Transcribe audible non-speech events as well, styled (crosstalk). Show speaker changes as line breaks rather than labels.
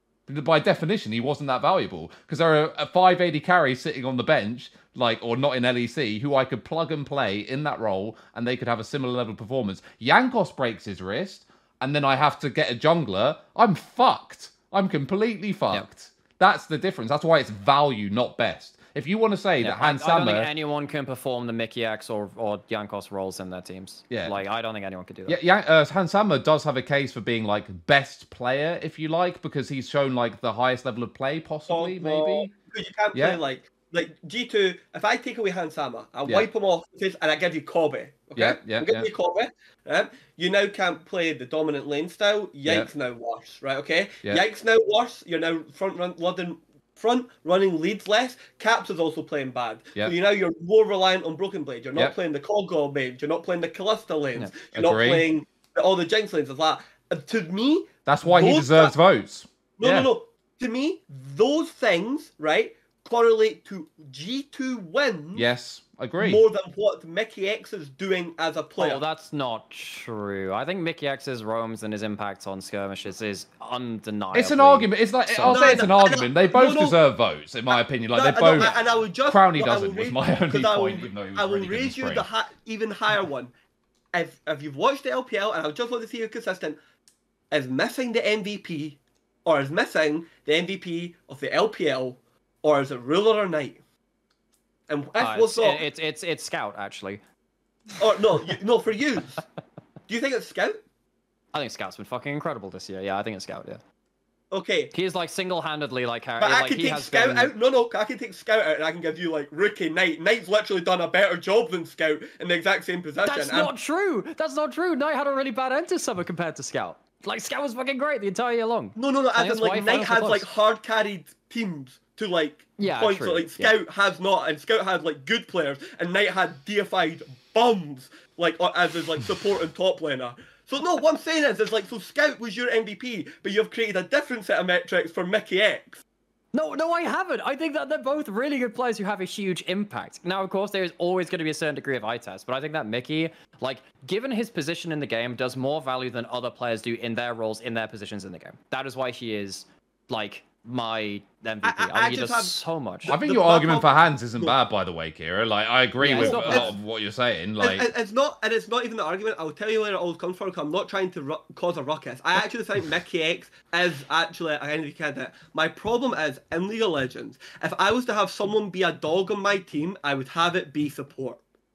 By definition, he wasn't that valuable because there are a five AD carries sitting on the bench, like or not in LEC, who I could plug and play in that role, and they could have a similar level of performance. Jankos breaks his wrist, and then I have to get a jungler. I'm fucked. I'm completely fucked. That's the difference. That's why it's value, not best. If you want to say
Yeah,
that
I,
Hans
I don't think anyone can perform the Mikyx or, or Jankos roles in their teams.
Yeah.
Like, I don't think anyone could do that.
Yeah, yeah. Uh, Hans Sama does have a case for being like best player, if you like, because he's shown like the highest level of play, possibly,
Oh,
maybe.
Because you can't
Yeah.
play like like G two. If I take away Hans Sama, I
Yeah.
wipe him off the and I give you Kobe. Okay?
Yeah, yeah,
I'm giving
yeah.
you Kobe. Right? You now can't play the dominant lane style.
Yeah.
Yike's! Now worse. Right? Okay.
Yeah.
Yike's! Now worse. You're now front run running front running leads less. Caps is also playing bad.
Yeah.
So you now you're more reliant on Broken Blade. You're not
Yeah.
playing the Kog'Maw mage. You're not playing the Kalista lanes.
Yeah.
You're not playing all the Jinx lanes. Of that. And to me,
That's why he deserves votes.
no,
Yeah.
no, no. To me, those things, right, correlate to G2 wins
Yes, agree.
more than what Mikyx is doing as a player.
Oh, that's not true. I think Mikyx's roams and his impact on skirmishes is undeniable.
It's an argument. It's like
So-
I'll
No,
say it's an
no,
argument. They both
no.
deserve votes, in my opinion. Like
No,
they
I know,
both.
and I will just
Crowley
no, I will
doesn't, was
raise-
my only
'cause I will-
point, even though
I will
really
raise you the hi- even higher one. If if you've watched the LPL, and I just want to see you consistent, is missing the MVP, or is missing the MVP of the LPL, or is it Ruler or Knight? And
Uh,
was
it's,
not,
it's it's it's Scout actually.
Oh no, (laughs) you, no for you. Do you think it's Scout?
I think Scout's been fucking incredible this year. Yeah, I think it's Scout. Yeah,
Okay,
he is like single-handedly like how
But I
like
can take Scout
been...
out. No, no, I can take Scout out, and I can give you like rookie Knight. Knight's literally done a better job than Scout in the exact same position.
That's
and-
not true. That's not true. Knight had a really bad end to summer compared to Scout. Like Scout was fucking great the entire year long.
No, no, no. As in, like Knight has like hard carried teams to like
Yeah,
points
true,
that like
yeah.
Scout has not, and Scout had like good players, and Knight had deified bums like uh, as his like support and top laner. So no, what I'm saying is, is like so Scout was your MVP, but you've created a different set of metrics for Mikyx.
No, no, I haven't. I think that they're both really good players who have a huge impact. Now, of course, there is always going to be a certain degree of eye test, but I think that Mickey, like, given his position in the game, does more value than other players do in their roles, in their positions in the game. That is why he is, like, my MVP. I,
I- I
think he
just
does
have-
so much.
I think
the-
your
my
argument for
problem-
hands isn't
no.
bad, by the way, Keire. Like I agree
Yeah,
with
it's
a lot of what you're saying. Like
and it's not, and it's not even the argument. I'll tell you where it all comes from. 'cause I'm not trying to ru- cause a ruckus. I actually think (laughs) Mikyx is actually a Henry candidate. My problem is in League of Legends. If I was to have someone be a dog on my team, I would have it be support.